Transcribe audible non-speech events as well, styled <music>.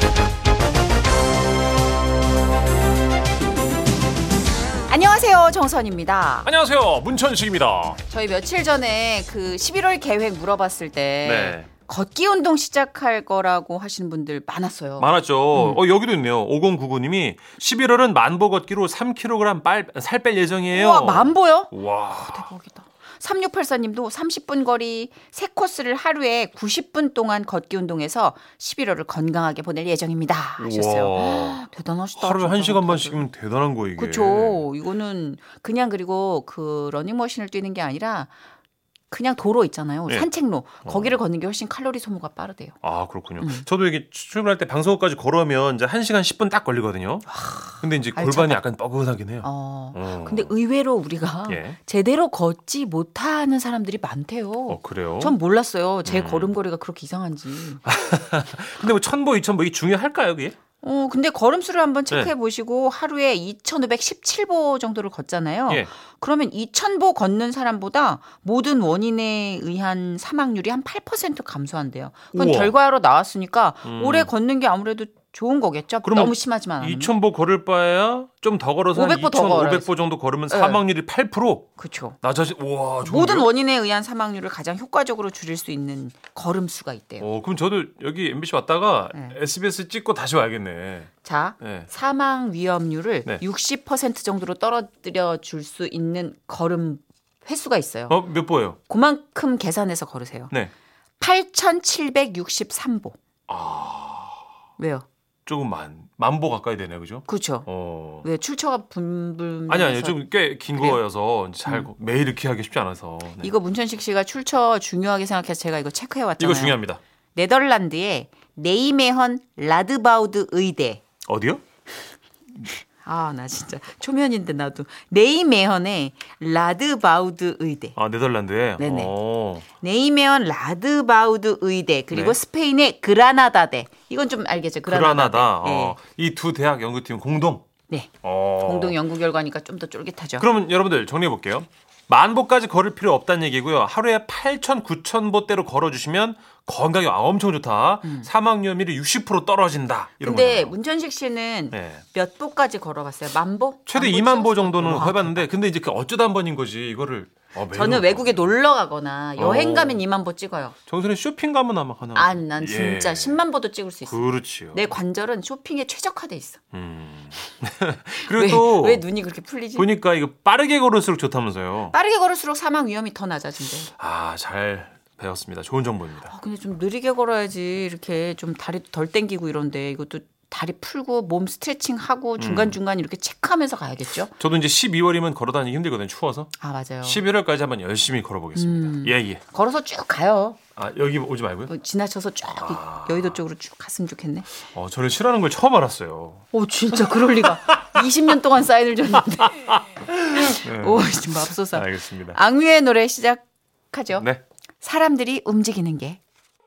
안녕하세요 아. 정선입니다. 안녕하세요 문천식입니다 저희 며칠 전에 그 11월 계획 물어봤을 때 네. 걷기 운동 시작할 거라고 하시는 분들 많았어요. 많았죠 음. 어, 여기도 있네요 5099님이 11월은 만보 걷기로 3kg 빨, 살 뺄 예정이에요 우와 만보요? 와 대박이다. 3684님도 30분 거리 세 코스를 하루에 90분 동안 걷기 운동해서 11월을 건강하게 보낼 예정입니다. 우와. <gasps> 하셨어요. 아, 대단하시다. 하루에 진짜. 1시간만씩이면 대단한 거 이게 그쵸. 이거는 그냥 그리고 그 러닝머신을 뛰는 게 아니라 그냥 도로 있잖아요. 예. 산책로. 거기를 걷는 게 훨씬 칼로리 소모가 빠르대요. 아 그렇군요 저도 이게 출근할 때 방송국까지 걸으면 이제 1시간 10분 딱 걸리거든요 근데 이제 골반이 약간 뻐근하긴 해요 어. 어. 근데 의외로 우리가 예. 제대로 걷지 못하는 사람들이 많대요. 어, 그래요 전 몰랐어요. 제 음. 걸음걸이가 그렇게 이상한지. 근데 뭐 천보 이천보 이게 중요할까요 그게 어, 근데 걸음수를 한번 네. 체크해 보시고 하루에 2,517보 정도를 걷잖아요. 예. 그러면 2,000보 걷는 사람보다 모든 원인에 의한 사망률이 한 8% 감소한대요. 그건 우와. 결과로 나왔으니까 음. 오래 걷는 게 아무래도 좋은 거겠죠. 그러면 너무 심하지만 않으면. 2,000보 걸을 바야 좀 더 걸어서 500보 더 2,500보 정도 걸으면 네. 사망률이 8%. 그렇죠. 나 자신 와 좋은데요? 모든 원인에 의한 사망률을 가장 효과적으로 줄일 수 있는 걸음수가 있대요. 어 그럼 저도 여기 MBC 왔다가 네. SBS 찍고 다시 와야겠네. 자, 네. 사망 위험률을 네. 60% 정도로 떨어뜨려 줄 수 있는 걸음 횟수가 있어요. 어몇 보예요? 그만큼 계산해서 걸으세요. 네. 8,763보. 아. 왜요? 조금 만 만보 가까이 되네 그죠? 그렇죠. 어. 왜 출처가 분분 아니 아니 좀 꽤 긴 음, 그래요? 음. 거여서 잘 매일 이렇게 하기 쉽지 않아서. 네. 이거 문천식 씨가 출처 중요하게 생각해서 제가 이거 체크해 왔잖아요. 이거 중요합니다. 네덜란드의 네이메헌 라드바우드 의대. 어디요? 아, 나 진짜 초면인데 나도 네이메헌의 라드바우드 의대. 아 네덜란드에. 네네. 어. 네이메헌 라드바우드 의대 그리고 네. 스페인의 그라나다대. 이건 좀 알겠죠? 그라나다대. 그라나다. 네. 어. 이 두 대학 연구팀 공동. 네. 어. 공동 연구 결과니까 좀 더 쫄깃하죠. 그러면 여러분들 정리해 볼게요. 만보까지 걸을 필요 없다는 얘기고요. 하루에 8천, 9천 보대로 걸어주시면 건강이 아, 엄청 좋다. 사망 위험률이 60% 떨어진다. 이런 음. 근데 거잖아요. 문천식 씨는 네. 몇 보까지 걸어봤어요? 만 보? 최대 만 2만 보 찍었어요? 정도는 와, 해봤는데 근데 이제 그 어쩌다 한 번인 거지 이거를. 어, 매우 저는 외국에 놀러 가거나 여행 어. 가면 2만 보 찍어요. 정선이 쇼핑 가면 아마 하나. 아, 난 예. 진짜 네. 10만 보도 찍을 수 있어. 그렇지요. 내 관절은 쇼핑에 최적화돼 있어. 음. 그리고 왜, 또 왜 눈이 그렇게 풀리지? 보니까 이거 빠르게 걸을수록 좋다면서요. 빠르게 걸을수록 사망 위험이 더 낮아진대. 아, 잘 배웠습니다. 좋은 정보입니다. 아, 근데 좀 느리게 걸어야지 이렇게 좀 다리 덜 땡기고 이런데 이것도 다리 풀고 몸 스트레칭 음. 하고 중간 중간 이렇게 체크하면서 가야겠죠? 저도 이제 12월이면 걸어다니기 힘들거든요. 추워서. 아 맞아요. 11월까지 한번 열심히 음. 걸어보겠습니다. 예예. 걸어서 쭉 가요. 아 여기 오지 말고요. 뭐 지나쳐서 쭉 아. 여의도 쪽으로 쭉 갔으면 좋겠네. 어 저를 싫어하는 걸 처음 알았어요. 오 진짜 그럴 <laughs> 리가. 20년 동안 사인을 줬는데. 음. 오 지금 맙소사. 네. 알겠습니다. 악뮤의 노래 시작하죠. 아, 네. 사람들이 움직이는 게.